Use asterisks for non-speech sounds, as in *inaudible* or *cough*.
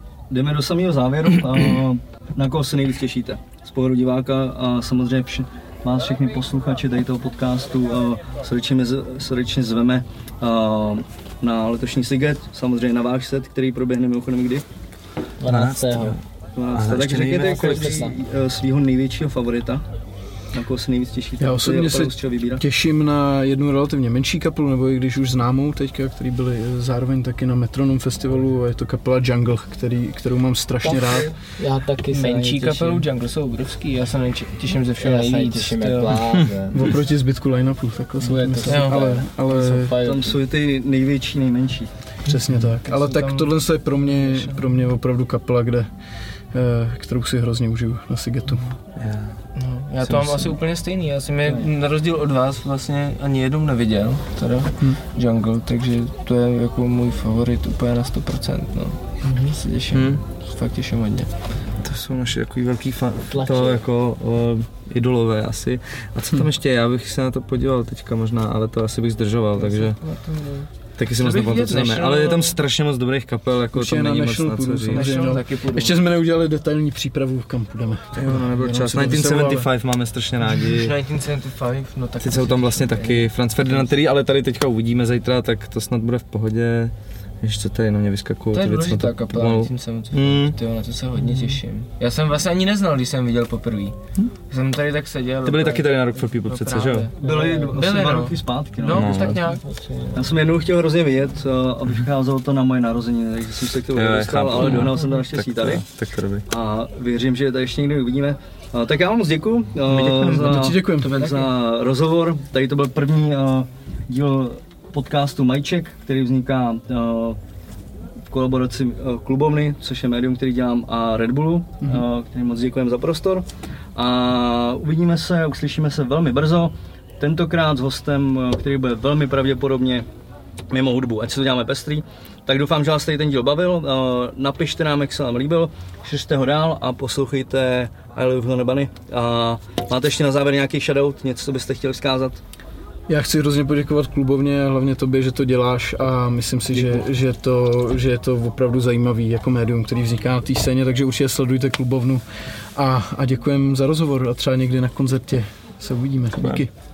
Jdeme do samého závěru. na koho se nejvíc těšíte? Z pohledu diváka a samozřejmě vše, vás všechny posluchače tady toho podcastu srdečně, srdečně zveme na letošní Siget, samozřejmě na váš set, který proběhne mimochodem kdy? 12. 12. Ale Tak ještě nevíme, řekněte jako kolik přesně. svého největšího favorita. Na koho se nejvíc těšíte? Já osobně se těším na jednu relativně menší kapelu, nebo i když už známou teďka, který byli zároveň taky na Metronom festivalu, a je to kapela Jungle, který, kterou mám strašně rád. Já taky se Menší kapelu Jungle jsou obrovský, já se těším ze všeho nejvíc. těším jak *laughs* jo. Oproti zbytku line-upu, takhle jsem Bude to to super. Ale, ale. Tam jsou ty největší, nejmenší. přesně tak. Ale tak tohle je pro mě, pro mě opravdu kapela, kde eh, kterou si hrozně užiju na Sigetu. No, já to mám asi úplně stejný, já jsem je na rozdíl od vás vlastně ani jednou neviděl, teda Hm. Jungle, takže to je jako můj favorit úplně na 100%, no. Se těším, Hmm. fakt těším hodně. To jsou naši takový velký fan, Tlačí. to jako uh, idolové asi. A co tam Hm. ještě, já bych se na to podíval teďka možná, ale to asi bych zdržoval, takže taky si To moc nepamatuju, co tam je. Ale je tam strašně moc dobrých kapel, jako to na není moc na co říct. no. Ještě jsme neudělali detailní přípravu, kam půjdeme. Jo, no, nebyl čas. si to představuju, 1975 máme strašně rádi. 1975, no tak... Teď jsou tam vlastně taky Franz Ferdinand, který ale tady teďka uvidíme zítra, tak to snad bude v pohodě. Víš, co tady na mě vyskakují To je důležitá to kapela, pomalu. 1975, Hmm. tyjo, na to se hodně těším. Já jsem vlastně ani neznal, když jsem viděl poprvé. Jsem tady tak seděl. Ty byli taky tady na Rock for People No přece, že jo? Byly, asi dva no. roky zpátky. No, No. No. tak nějak. Já jsem jednou chtěl hrozně vidět a vycházelo to na moje narozeniny, takže jsem se k tomu chápu. ale dohnal jsem to naštěstí tady. tak to. A věřím, že tady ještě někdy uvidíme. Tak já vám moc děkuju děkujeme, za, děkujeme. za, za rozhovor. Tady to byl první uh, díl podcastu Majček, který vzniká uh, v kolaboraci uh, klubovny, což je médium, který dělám, a Red Bullu, mm-hmm. uh, který moc děkujeme za prostor. A uvidíme se, uslyšíme se velmi brzo. Tentokrát s hostem, který bude velmi pravděpodobně mimo hudbu, ať si to děláme pestrý. Tak doufám, že vás tady ten díl bavil. Napište nám, jak se vám líbil, šiřte ho dál a poslouchejte I Love Honey Bunny. A máte ještě na závěr nějaký shoutout, něco, co byste chtěli vzkázat? Já chci hrozně poděkovat klubovně a hlavně tobě, že to děláš a myslím si, že, že, to, že je to opravdu zajímavý jako médium, který vzniká na té scéně, takže určitě sledujte klubovnu a, a děkujem za rozhovor a třeba někdy na koncertě se uvidíme. Díky.